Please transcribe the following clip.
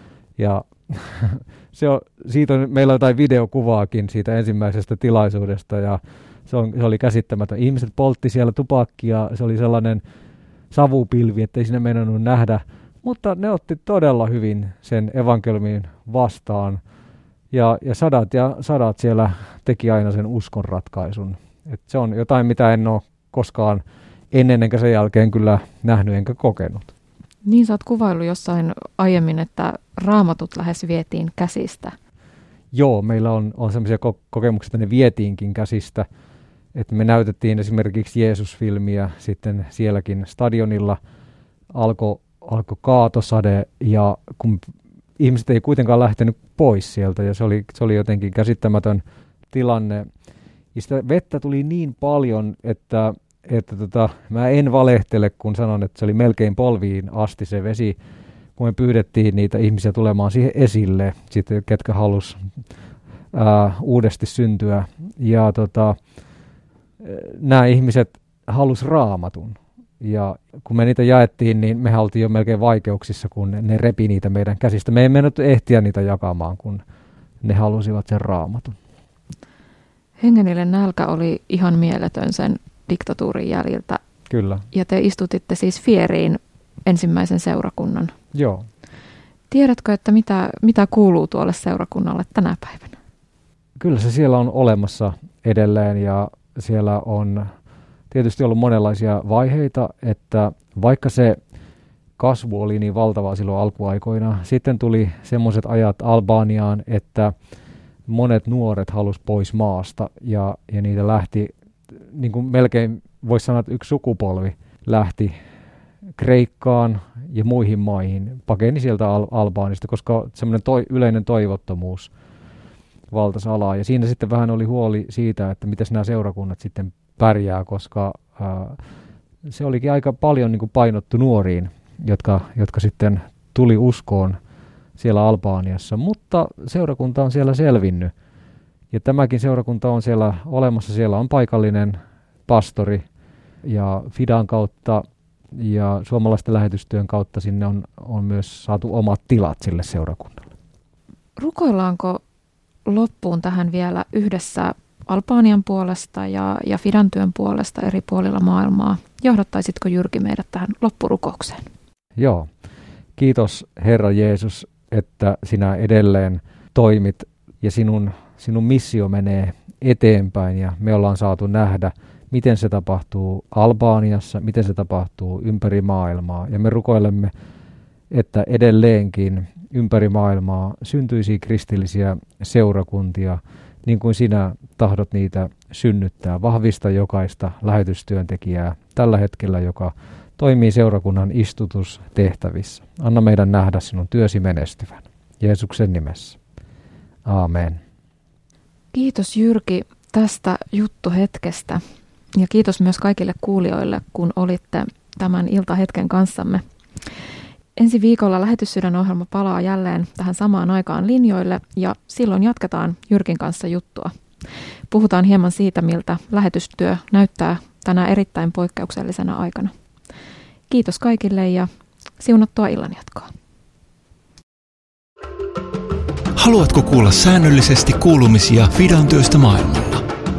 ja se on, siitä on, meillä on jotain videokuvaakin siitä ensimmäisestä tilaisuudesta ja se, on, se oli käsittämätön. Ihmiset poltti siellä tupakkia, se oli sellainen savupilvi, ettei sinne meinannut nähdä, mutta ne otti todella hyvin sen evankeliumin vastaan ja, ja sadat ja sadat siellä teki aina sen uskon ratkaisun. Et se on jotain, mitä en ole koskaan ennen enkä sen jälkeen kyllä nähnyt enkä kokenut. Niin sä oot kuvaillut jossain aiemmin, että raamatut lähes vietiin käsistä. Joo, meillä on, on sellaisia ko- kokemuksia, että ne vietiinkin käsistä. Että me näytettiin esimerkiksi Jeesus-filmiä sitten sielläkin stadionilla. Alkoi alko kaatosade ja kun ihmiset ei kuitenkaan lähtenyt pois sieltä ja se oli, se oli jotenkin käsittämätön tilanne. Ja sitä vettä tuli niin paljon, että että tota, mä en valehtele, kun sanon, että se oli melkein polviin asti se vesi, kun me pyydettiin niitä ihmisiä tulemaan siihen esille, sitten, ketkä halus ää, uudesti syntyä. Ja tota, nämä ihmiset halus raamatun. Ja kun me niitä jaettiin, niin me oltiin jo melkein vaikeuksissa, kun ne, ne repi niitä meidän käsistä. Me ei mennyt ehtiä niitä jakamaan, kun ne halusivat sen raamatun. Hengenille nälkä oli ihan mieletön sen diktatuurin jäljiltä. Kyllä. Ja te istutitte siis Fieriin ensimmäisen seurakunnan. Joo. Tiedätkö, että mitä, mitä kuuluu tuolle seurakunnalle tänä päivänä? Kyllä se siellä on olemassa edelleen ja siellä on tietysti ollut monenlaisia vaiheita, että vaikka se kasvu oli niin valtavaa silloin alkuaikoina, sitten tuli semmoiset ajat Albaniaan, että monet nuoret halus pois maasta ja, ja niitä lähti niin kuin melkein voisi sanoa, että yksi sukupolvi lähti Kreikkaan ja muihin maihin, pakeni sieltä Al- Albaanista, koska semmoinen toi, yleinen toivottomuus valtasi alaa. Ja siinä sitten vähän oli huoli siitä, että miten nämä seurakunnat sitten pärjää, koska ää, se olikin aika paljon niin kuin painottu nuoriin, jotka, jotka sitten tuli uskoon siellä Albaaniassa, mutta seurakunta on siellä selvinnyt. Ja tämäkin seurakunta on siellä olemassa. Siellä on paikallinen pastori ja Fidan kautta ja suomalaisten lähetystyön kautta sinne on, on myös saatu omat tilat sille seurakunnalle. Rukoillaanko loppuun tähän vielä yhdessä Albaanian puolesta ja, ja Fidan työn puolesta eri puolilla maailmaa? Johdattaisitko Jyrki meidät tähän loppurukoukseen? Joo. Kiitos Herra Jeesus, että sinä edelleen toimit ja sinun sinun missio menee eteenpäin ja me ollaan saatu nähdä, miten se tapahtuu Albaaniassa, miten se tapahtuu ympäri maailmaa. Ja me rukoilemme, että edelleenkin ympäri maailmaa syntyisi kristillisiä seurakuntia, niin kuin sinä tahdot niitä synnyttää. Vahvista jokaista lähetystyöntekijää tällä hetkellä, joka toimii seurakunnan istutustehtävissä. Anna meidän nähdä sinun työsi menestyvän. Jeesuksen nimessä. Amen. Kiitos Jyrki tästä juttuhetkestä ja kiitos myös kaikille kuulijoille, kun olitte tämän iltahetken kanssamme. Ensi viikolla lähetyssydän ohjelma palaa jälleen tähän samaan aikaan linjoille ja silloin jatketaan Jyrkin kanssa juttua. Puhutaan hieman siitä, miltä lähetystyö näyttää tänä erittäin poikkeuksellisena aikana. Kiitos kaikille ja siunattua illanjatkoa. Haluatko kuulla säännöllisesti kuulumisia Fidan työstä maailmalla?